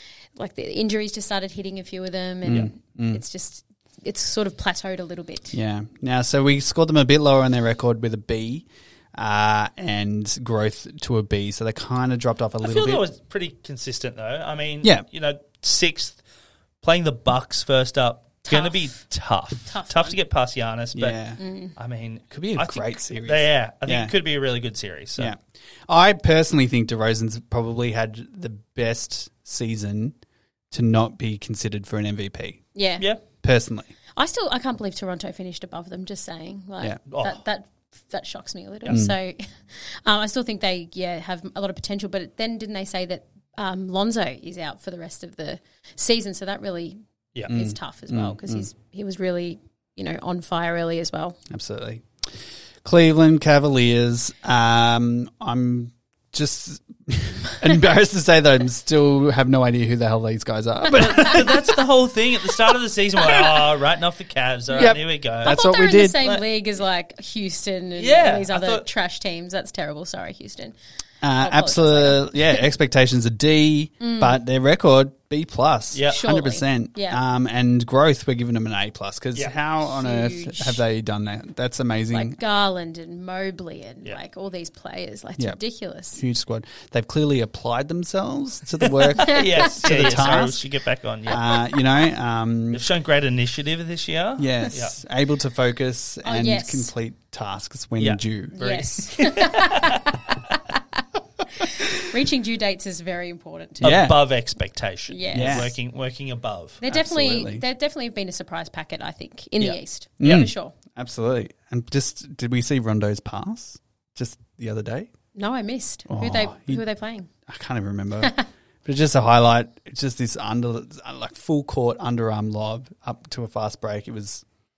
like the injuries just started hitting a few of them, and Mm. it's just it's sort of plateaued a little bit. Yeah. Now, so we scored them a bit lower on their record with a B, uh, and growth to a B. So they kind of dropped off a I little feel bit. that was pretty consistent though. I mean, Yeah. you know, sixth playing the Bucks first up, it's going to Tough. be tough, Tough one. to get past Giannis. But yeah. I mean, could be a a great series. Yeah, I think Yeah. it could be a really good series. So. Yeah. I personally think DeRozan's probably had the best season to not be considered for an MVP. Yeah, yeah, Personally. I still I can't believe Toronto finished above them. Just saying, like Yeah. Mm. Oh. that that that shocks me a little. So um, I still think they yeah have a lot of potential. But then didn't they say that um, Lonzo is out for the rest of the season? So that really Yeah. Mm. is tough as well because he's he was really you know, on fire early as well. Absolutely. Cleveland Cavaliers. Um, I'm just embarrassed to say that I am still have no idea who the hell these guys are. But uh, But that's the whole thing. At the start of the season, we're like, oh, writing off the Cavs. All right, Yep. here we go. That's I thought they what we were in the did. same Like- league as like Houston and Yeah, all these I other thought- trash teams. That's terrible. Sorry, Houston. I uh, apologise, I absolutely, yeah. Expectations are D, but their record B plus. Yeah. hundred percent. Mm. Surely, yeah. Um, and growth, we're giving them an A plus because Yeah. how on earth Huge. have they done that? That's amazing. Like Garland and Mobley and Yeah. like all these players. Like it's Yeah. ridiculous. Huge squad. They've clearly applied themselves to the work. yes, yeah, the yeah, sorry, we task. should get back on. Yeah. uh, you know, um, They've shown great initiative this year. Yes, able to focus and Oh, yes. complete tasks when Yeah. due. Yes. Reaching due dates is very important too. Yeah. Above expectation. Yes. Yes. Working working above. They're definitely Absolutely. Mm. they're definitely been a surprise packet, I think, in Yeah. the East. Yeah. For sure. Absolutely. And just did we see Rondo's pass just the other day? No, I missed. who they he- who are they playing? I can't even remember. but it's just a highlight. It's just this under like full court underarm lob up to a fast break. It was